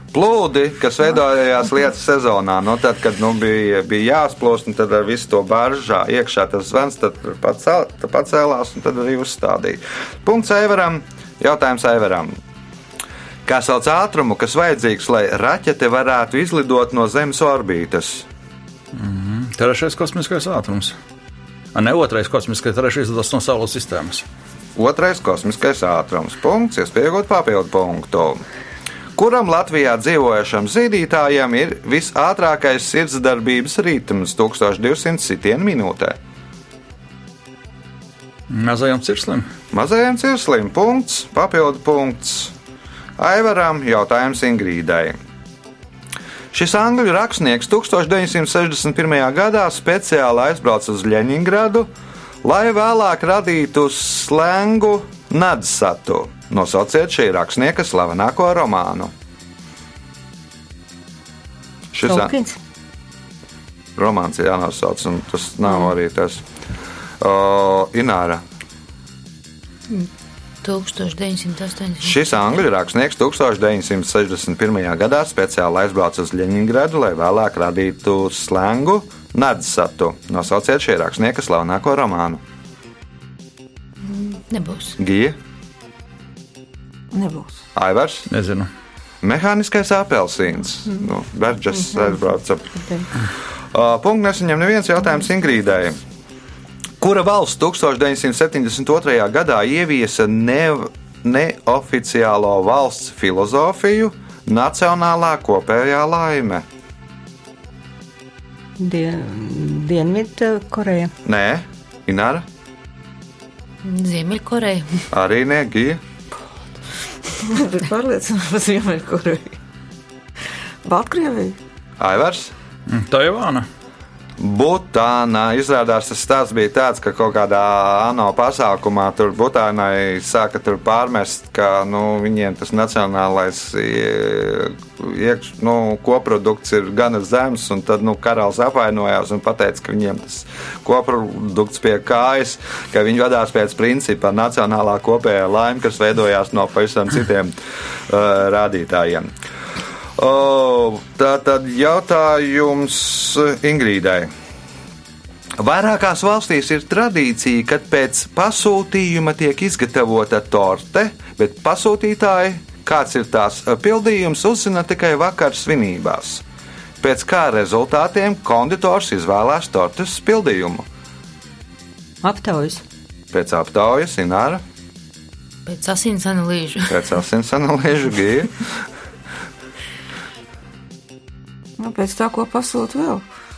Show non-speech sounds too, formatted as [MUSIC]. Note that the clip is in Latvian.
Plūdi, kas veidojās lietas sezonā, no tad, kad nu, bija, bija jāsplūst, un tad ar visu to baržā iekšā tas zvans, tad pacēl, pacēlās un tad arī uzstādīja. Punkts Eivaram. Jautājums Eivaram. Kā sauc ātrumu, kas vajadzīgs, lai raķete varētu izlidot no Zemes orbītas? Trešais kosmiskais ātrums. Ne otrais kosmiskais, trešais tas no Saules sistēmas. Otrais kosmiskais ātrums. Punkts, iespējot papildu punktu. Kuram Latvijā dzīvojošam zīdītājam ir visātrākais sirdsdarbības ritms - 1200 sitienu minūtē? Mazajam cirslim. Mazajam cirslim punkts, papildu punkts. Aivaram jautājums Ingrīdai. Šis angļu rakstnieks 1961. gadā speciāli aizbrauca uz Ļeņingradu, lai vēlāk radītu slengu Nadsatu. Nosauciet šī rakstnieka slavenāko romānu. Šis Tolkiens. romāns ir jānosauc, un tas nav arī tas. O, Ināra. 1980. Šis angļu rakstnieks 1961. gadā speciāli aizbrauca uz Ļeņingradu, lai vēlāk radītu slengu Nadsatu. Nosauciet šī rakstnieka slavenāko romānu. Nebūs. Gija, Nebūs. Aivars, Nezinu. Mehāniskais apelsīns. Nu, Berģis aizbrauca. Uh, Punkts nesaņem neviens jautājums Ingrīdai. Kura valsts 1972. gadā ieviesa ne, neoficiālo valsts filozofiju Nacionālā kopējā laime? Dien, Dienvidkoreja. Nē, Ināra, Ziemeļkoreja. arī nē, Gija. Es biju pārliecināta par Ziemeļkoreju. Baltkrievija. Aivars. Taivāna. Butānā izrādās tas stāsts bija tāds, ka kaut kādā ANO pasākumā tur Butānai sāka tur pārmest, ka nu, viņiem tas nacionālais ie- iekš, nu, koprodukts ir gana zems, tad nu, karalis apvainojās un teica, ka viņiem tas koprodukts pie kājas, ka viņi vadās pēc principa nacionālā kopējā laime, kas veidojās no pavisam citiem uh, rādītājiem. O, tā tad jautājums Ingrīdai. Vairākās valstīs ir tradīcija, ka pēc pasūtījuma tiek izgatavota torte, bet pasūtītāji, kāds ir tās pildījums, uzzina tikai vakar svinībās. Pēc kā rezultātiem konditors izvēlās tortes pildījumu. Aptaujas. Pēc aptaujas, Ināra, Pēc asins analīžu. pēc asins analīžu gija. [LAUGHS] pēc tā, ko pasūta vēl.